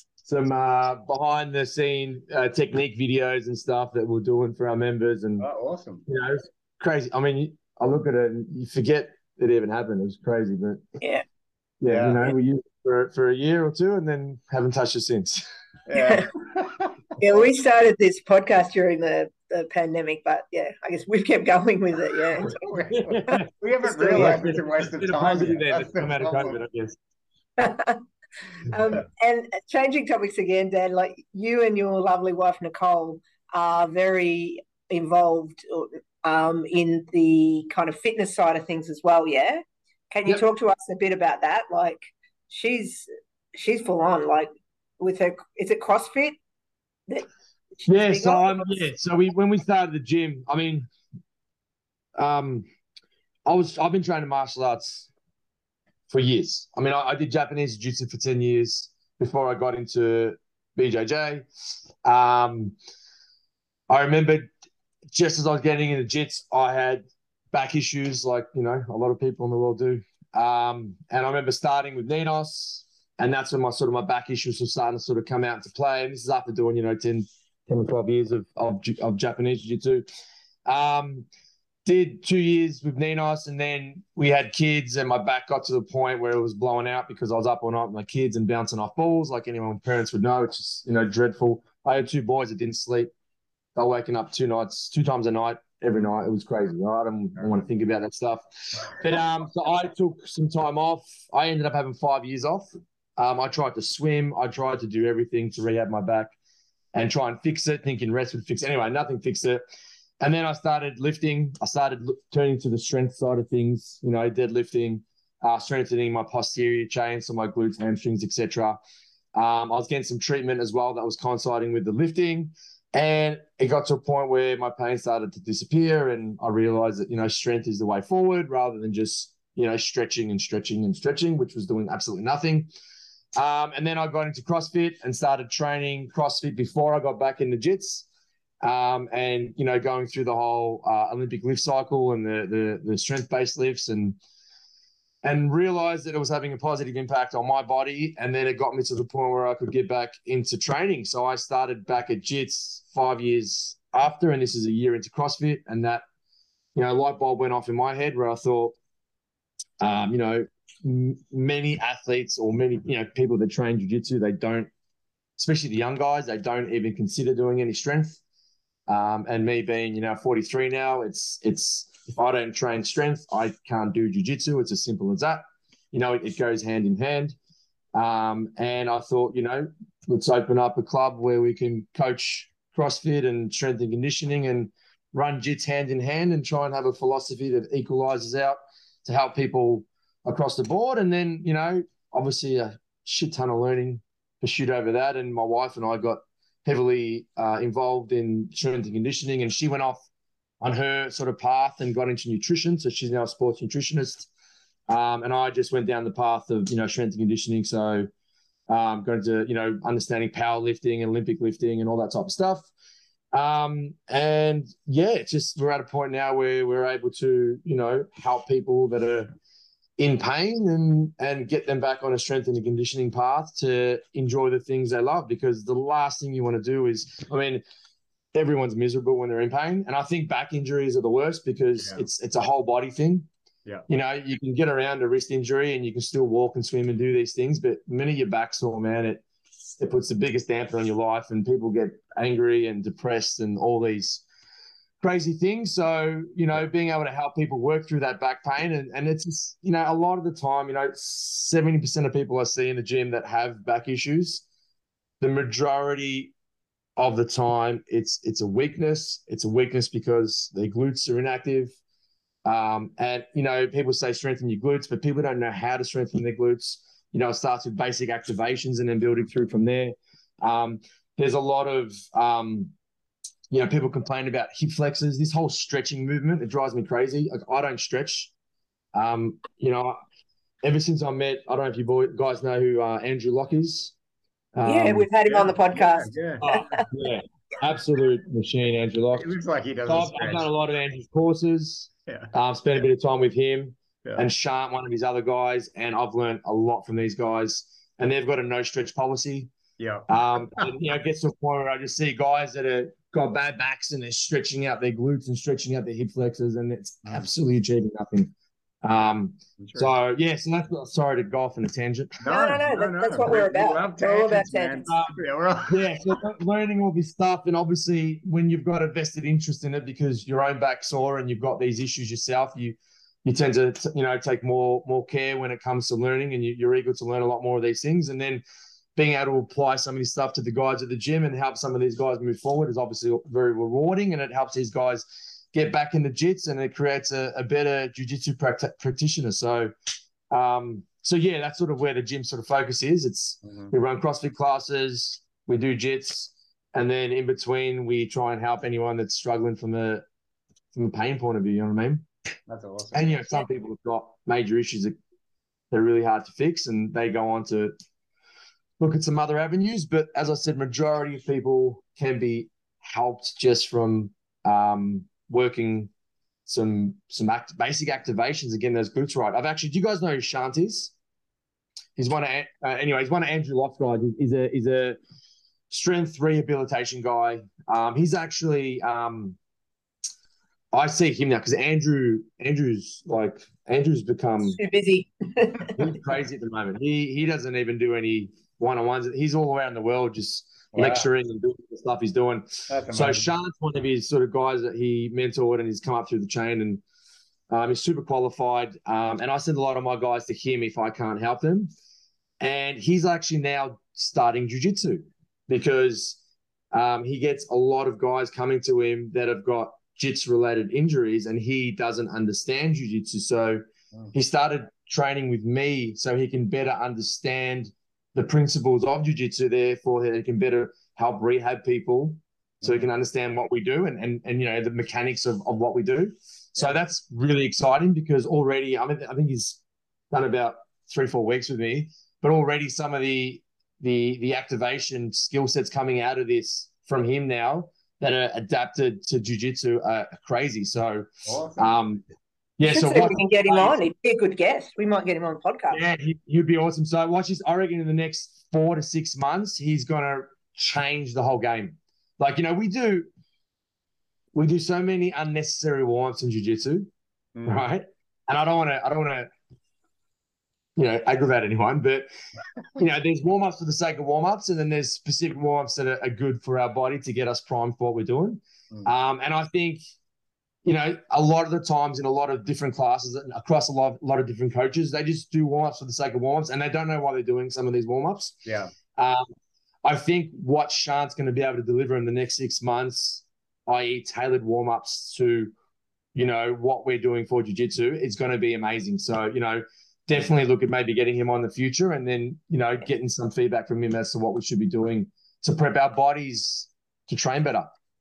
some uh behind the scene uh, technique videos and stuff that we're doing for our members and Oh, awesome. you know it's crazy. I mean, I look at it and you forget it even happened. It was crazy, but Yeah. yeah, Yeah. you know, we used it for for a year or two and then haven't touched it since. Yeah. yeah we started this podcast during the, the pandemic but yeah I guess we've kept going with it yeah we haven't Still, realized yeah. it's a waste of time. positive there That's that's come out of. COVID, I guess. um, and changing topics again, Dan, like you and your lovely wife, Nicole, are very involved um, in the kind of fitness side of things as well. Yeah. Can you Yep. talk to us a bit about that? Like she's, she's full on, like with her, is it CrossFit? That she's Yeah, so? I'm yeah. So we when we started the gym, I mean, um, I was I've been training martial arts for years. I mean, I, I did Japanese jiu-jitsu for ten years before I got into BJJ. Um, I remember just as I was getting into jits, I had back issues, like you know a lot of people in the world do. Um, and I remember starting with Ninos, and that's when my sort of my back issues were starting to sort of come out into play. And this is after doing you know 10, 10 or 12 years of, of, of Japanese Jiu-Jitsu. Um, did two years with Ninos and then we had kids and my back got to the point where it was blowing out because I was up all night with my kids and bouncing off balls like anyone with parents would know. It's just, you know, dreadful. I had two boys that didn't sleep. They were waking up two nights, two times a night, every night. It was crazy. Right? I don't, I don't want to think about that stuff. But um, so I took some time off. I ended up having five years off. Um, I tried to swim. I tried to do everything to rehab my back and try and fix it, thinking rest would fix it. Anyway, nothing fixed it. And then I started lifting. I started lo- turning to the strength side of things, you know, deadlifting, uh, strengthening my posterior chain, so my glutes, hamstrings, etc. Um, I was getting some treatment as well that was coinciding with the lifting. And it got to a point where my pain started to disappear. And I realized that, you know, strength is the way forward rather than just, you know, stretching and stretching and stretching, which was doing absolutely nothing. Um, and then I got into CrossFit and started training CrossFit before I got back into jits. Um, and you know, going through the whole uh, Olympic lift cycle and the the, the strength based lifts and and realized that it was having a positive impact on my body. And then it got me to the point where I could get back into training. So I started back at jits five years after, and this is a year into CrossFit. And that, you know, light bulb went off in my head where I thought, um, you know, m- many athletes or many you know people that train jiu-jitsu they don't especially the young guys they don't even consider doing any strength. Um, and me being you know 43 now it's it's if i don't train strength i can't do jiu-jitsu. It's as simple as that. You know it, it goes hand in hand. Um, and i thought you know let's open up a club where we can coach crossfit and strength and conditioning and run jits hand in hand and try and have a philosophy that equalizes out to help people across the board. And then, you know, obviously a shit ton of learning pursued over that. And my wife and I got heavily uh, involved in strength and conditioning, and she went off on her sort of path and got into nutrition. So she's now a sports nutritionist. Um, and I just went down the path of, you know, strength and conditioning. So um, going to, you know, understanding powerlifting and Olympic lifting and all that type of stuff. Um, and yeah, it's just we're at a point now where we're able to, you know, help people that are in pain and and get them back on a strength and a conditioning path to enjoy the things they love because the last thing you want to do is I mean everyone's miserable when they're in pain and I think back injuries are the worst because yeah. it's it's a whole body thing. Yeah. You know, you can get around a wrist injury and you can still walk and swim and do these things, but many of your back sore, man, it it puts the biggest damper on your life and people get angry and depressed and all these crazy things. So, you know, being able to help people work through that back pain and, and it's just, you know, a lot of the time, you know, 70% of people I see in the gym that have back issues, the majority of the time it's it's a weakness. It's a weakness because their glutes are inactive. Um, and you know, people say strengthen your glutes, but people don't know how to strengthen their glutes. You know, it starts with basic activations and then building through from there. Um, there's a lot of um, you know, people complain about hip flexors, this whole stretching movement, it drives me crazy. Like, I don't stretch. Um, you know, ever since I met, I don't know if you boy, guys know who uh, Andrew Locke is. Um, yeah, we've had him yeah, on the podcast. Yeah, yeah. Oh, yeah. absolute machine, Andrew Locke. It looks like he does. So I've, I've, done a lot of Andrew's courses. Yeah, uh, spent a bit of time with him yeah. and Shant, one of his other guys, and I've learned a lot from these guys. And they've got a no stretch policy. Yeah. Um, and, you know, it gets to a point where I just see guys that are got bad backs and they're stretching out their glutes and stretching out their hip flexors, and it's mm. absolutely achieving nothing. Um, so yeah, so that's sorry to go off on a tangent. No, no, no, no, no that's what we're about. We're all about tangents. Um, yeah, we're all... yeah, so learning all this stuff, and obviously when you've got a vested interest in it because your own back sore and you've got these issues yourself, you you tend to you know take more more care when it comes to learning, and you, you're eager to learn a lot more of these things, and then being able to apply some of this stuff to the guys at the gym and help some of these guys move forward is obviously very rewarding and it helps these guys get back into jits and it creates a, a better jiu-jitsu practitioner. So um, so yeah that's sort of where the gym sort of focus is. It's mm-hmm. we run crossfit classes we do jits and then in between we try and help anyone that's struggling from a from a pain point of view you know what i mean that's awesome and you know some people have got major issues that they're really hard to fix and they go on to look at some other avenues. But as I said, majority of people can be helped just from um, working some some act, basic activations. Again, those glutes right. I've actually. Do you guys know who Shant is? He's one of uh, anyway. He's one of Andrew Locke's guys. He's a he's a strength rehabilitation guy. Um, he's actually um, I see him now because Andrew Andrew's like Andrew's become too busy. he's crazy at the moment. He he doesn't even do any one on ones. He's all around the world just wow. lecturing and doing the stuff he's doing. So Shant's one of his sort of guys that he mentored and he's come up through the chain and um, he's super qualified. Um, and I send a lot of my guys to him if I can't help them. And he's actually now starting jujitsu because um, he gets a lot of guys coming to him that have got jits related injuries and he doesn't understand jujitsu. So he started training with me so he can better understand – the principles of jiu-jitsu. Therefore he can better help rehab people so he mm-hmm. can understand what we do and and, and you know the mechanics of, of what we do. So that's really exciting because already i mean i think he's done about three four weeks with me but already some of the the the activation skill sets coming out of this from him now that are adapted to jiu-jitsu are crazy so awesome. um yeah, so what, we can get him on. He'd be a good guest. We might get him on the podcast. Yeah, he, would be awesome. So watch this. I reckon in the next four to six months, he's gonna change the whole game. Like you know, we do, we do so many unnecessary warm-ups in jiu-jitsu, mm. right? And I don't want to. I don't want to. You know aggravate anyone, but you know there's warm ups for the sake of warm ups, and then there's specific warm ups that are, are, good for our body to get us primed for what we're doing. Mm. Um, and I think you know a lot of the times in a lot of different classes across a lot, a lot of different coaches, they just do warm ups for the sake of warm ups, and they don't know why they're doing some of these warm ups. Yeah. Um, I think what Shant's going to be able to deliver in the next six months, i.e., tailored warm ups to you know, what we're doing for jiu-jitsu, it's going to be amazing. So, you know, definitely look at maybe getting him on the future and then, you know, getting some feedback from him as to what we should be doing to prep our bodies to train better.